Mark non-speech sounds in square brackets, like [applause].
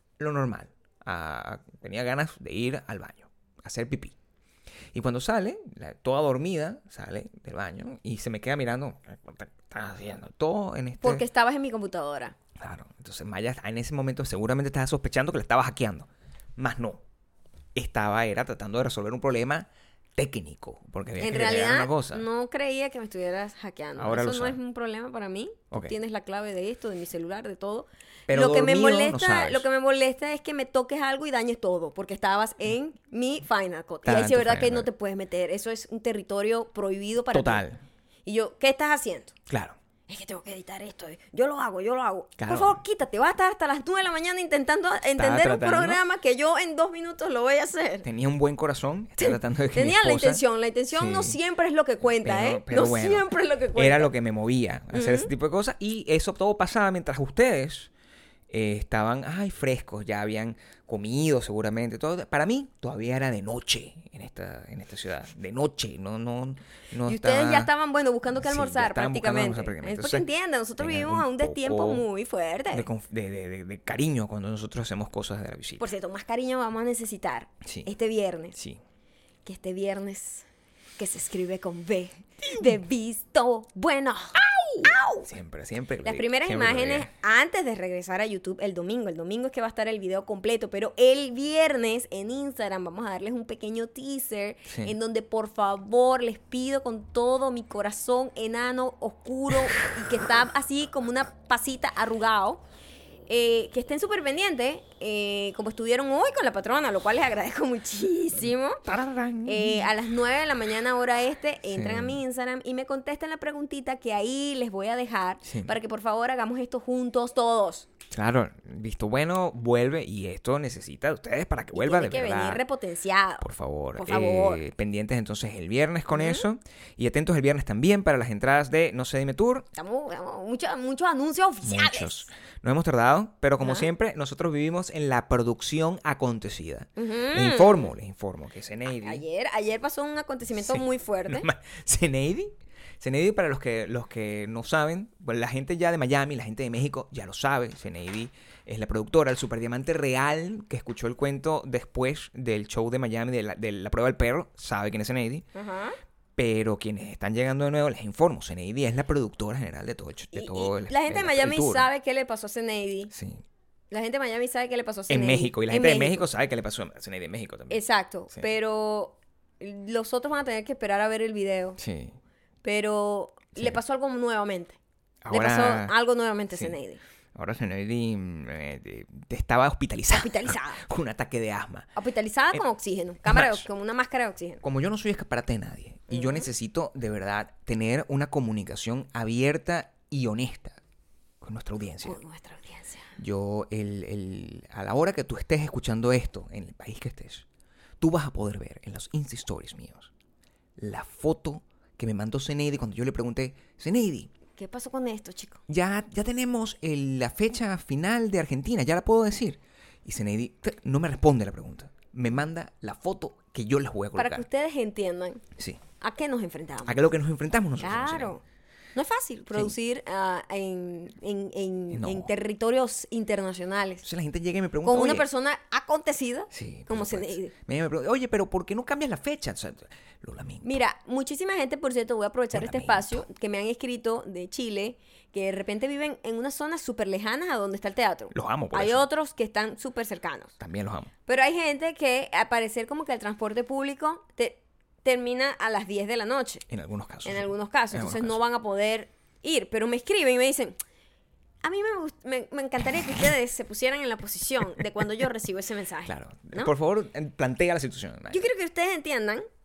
lo normal. Ah, tenía ganas de ir al baño, a hacer pipí. Y cuando sale, la- toda dormida, sale del baño y se me queda mirando. ¿Qué estás haciendo? Todo en este. Porque estabas en mi computadora. Claro. Entonces Maya en ese momento seguramente estaba sospechando que la estaba hackeando. Más no. Estaba, era tratando de resolver un problema técnico, porque había En que realidad, una cosa. no creía que me estuvieras hackeando. Ahora Eso no es un problema para mí. Tú Ok. Tienes la clave de esto, de mi celular, de todo. Pero lo que me no molesta, lo que me molesta es que me toques algo y dañes todo, porque estabas en mi Final Cut. Y ahí sí es verdad que no te puedes meter. Eso es un territorio prohibido para ti. Total, Y yo, ¿qué estás haciendo? claro. Es que tengo que editar esto. eh. Yo lo hago, yo lo hago. Claro. Por favor, quítate. Vas a estar hasta las 9 de la mañana intentando entender un programa que yo en dos minutos lo voy a hacer. Tenía un buen corazón, estaba tratando de que mi Tenía la intención. La intención no siempre es lo que cuenta, Pero- ¿eh? pero no bueno, siempre es lo que cuenta. Era lo que me movía hacer ese tipo de cosas. Y eso todo pasaba mientras ustedes eh, estaban, ay, frescos, ya habían comido seguramente. Todo. Para mí todavía era de noche en esta, en esta ciudad. De noche, no, no, no Y ustedes estaba- ya estaban, bueno, buscando qué Sí, ya almorzar buscando prácticamente. almorzar prácticamente. Es porque Entonces, entienden, nosotros vivimos a un destiempo muy fuerte. de, de- de- cariño cuando nosotros hacemos cosas de la visita. Por cierto, más cariño vamos a necesitar Sí. este viernes. Sí. Que este viernes que se escribe con B. De visto bueno. Siempre, siempre. lo Las primeras siempre imágenes antes de regresar a YouTube el domingo. El domingo es que va a estar el video completo, pero el viernes en Instagram vamos a darles un pequeño teaser Sí. en donde por favor les pido con todo mi corazón enano, oscuro y que está así como una pasita arrugado. eh, que estén súper pendientes, eh, como estuvieron hoy con la patrona, lo cual les agradezco [laughs] muchísimo. Eh, a las 9 de la mañana hora este, entran Sí. a mi Instagram y me contestan la preguntita que ahí les voy a dejar Sí. para que por favor hagamos esto juntos todos. Claro, visto bueno, vuelve y esto necesita de ustedes para que vuelva Tiene de que verdad. venir repotenciado. Por favor. Por favor. Eh, pendientes entonces el viernes con eso. Y atentos el viernes también para las entradas de No sé, dime tour. Estamos, estamos- muchos, muchos anuncios oficiales. Muchos. No hemos tardado, pero como siempre, nosotros vivimos en la producción acontecida. Les informo, les informo que Zeneidi... Ayer, ayer pasó un acontecimiento Sí. muy fuerte. No, Zeneidi, Zeneidi, para los que, los que no saben, pues la gente ya de Miami, la gente de México ya lo sabe. Zeneidi es la productora, el superdiamante real que escuchó el cuento después del show de Miami, de la, de la prueba del perro, sabe quién es Zeneidi. Ajá. Pero quienes están llegando de nuevo, les informo, Zeneidi es la productora general de todo de Y- todo y el la gente de Miami sabe qué le pasó a Zeneidi. Sí. La gente de Miami sabe qué le pasó a En Zeneidi. México. Y la En gente de México sabe qué le pasó a Zeneidi en México también. Exacto. Sí. Pero los otros van a tener que esperar a ver el video. Sí. Pero Sí. le pasó algo nuevamente. Ahora, le pasó algo nuevamente a. Zeneidi. ahora Zeneidi eh, estaba hospitalizada. Hospitalizada. [laughs] con un ataque de asma. Hospitalizada Eh, con oxígeno. Cámara de- más. con una máscara de oxígeno. Como yo no soy escaparate de nadie, y yo necesito de verdad tener una comunicación abierta y honesta con nuestra audiencia. Con nuestra audiencia. Yo, el, el- a la hora que tú estés escuchando esto, en el país que estés, tú vas a poder ver en los Insta Stories míos la foto que me mandó Zeneidi cuando yo le pregunté, Zeneidi, ¿Qué pasó con esto, chicos? ya, ya tenemos el- la fecha final de Argentina, ya la puedo decir. Y Zeneidi no me responde la pregunta. Me manda la foto que yo les voy a Para colocar. que ustedes entiendan Sí. a qué nos enfrentamos. ¿A qué lo que nos enfrentamos nosotros? Claro. No es fácil producir ah, en, en- en- No. en territorios internacionales Entonces la gente llega y me pregunta. con una persona acontecida Sí, como. Me me pregunta, Oye, pero ¿por qué no cambias la fecha? O sea, lo lamento. Mira, muchísima gente, por cierto, voy a aprovechar Lo este lamento. espacio que me han escrito de Chile, que de repente viven en unas zonas súper lejanas a donde está el teatro. Los amo por Hay eso. otros que están súper cercanos. También los amo. Pero hay gente que, al parecer, como que el transporte público te- termina a las 10 de la noche, En algunos casos. en sí. algunos casos. En Entonces algunos no van a poder ir. Pero me escriben y me dicen, a mí me, me, me encantaría que ustedes se pusieran en la posición de cuando yo recibo ese mensaje. Claro. ¿no? Por favor, plantea la situación. Yo quiero que ustedes entiendan